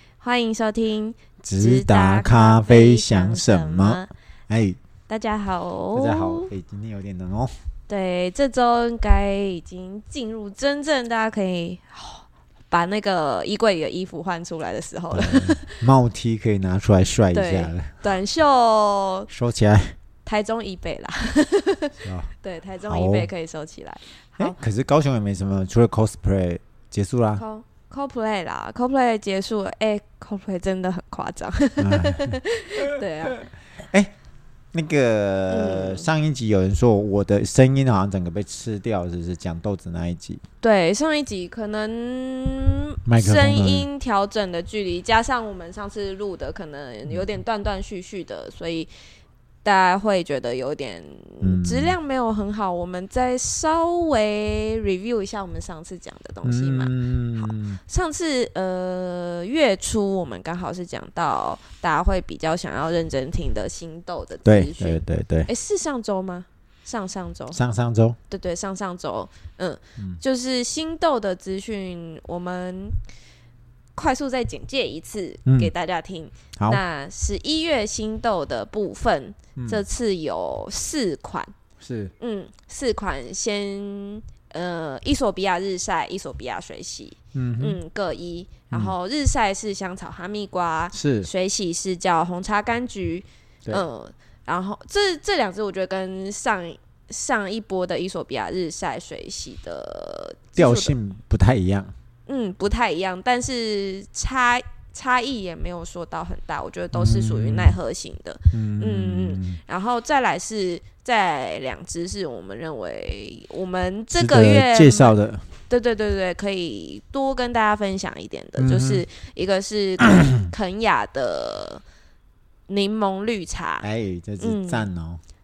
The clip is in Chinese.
欢迎收听。直达咖啡想什么？？哎，大家好，哦大家好，哎，今天有点冷哦。对，这周应该已经进入真正大家可以哦把那个衣柜里的衣服换出来的时候 了。帽 T 可以拿出来帅一下了，短袖，收起来。台中以北啦， 哦对，台好中哦以北可以收起来。好哎，可是高雄也没什么，除了 cosplay 结束啦。 Co CoPlay 啦，CoPlay 结束了，哎、c o p l a y 真的很夸张，哎 对啊，那个嗯上一集有人说我的声音好像整个被吃掉，是不是？讲豆子那一集，对，上一集可能麦克风的声音调整的距离，加上我们上次录的可能有嗯点断断续续的，所以大家会觉得有点嗯质量没有很好。我们再稍微 review 一下我们上次讲的东西嘛。嗯，上次呃月初我们刚好是讲到大家会比较想要认真听的星斗的对资对讯，对对，哎，是上周吗？上上周，上上周对对，上上周，嗯，就是星斗的资讯，我们快速再简介一次嗯给大家听。好，那十一月星斗的部分，嗯这次有四款，是嗯，四款先。呃，伊索比亚日晒、伊索比亚水洗，嗯哼嗯，各一。然后日晒是香草哈密瓜，是水洗是叫红茶柑橘，对嗯，然后这这两支我觉得跟上一上一波的伊索比亚日晒水洗的调技术的，性不太一样，嗯，不太一样，但是差差异也没有说到很大，我觉得都是属于耐喝型的，嗯嗯嗯然后再来是再两支是我们认为我们这值个得月介绍的对对对对，可以多跟大家分享一点的，嗯哼就是一个 是肯雅的柠檬绿茶，哎，这嗯是赞哦，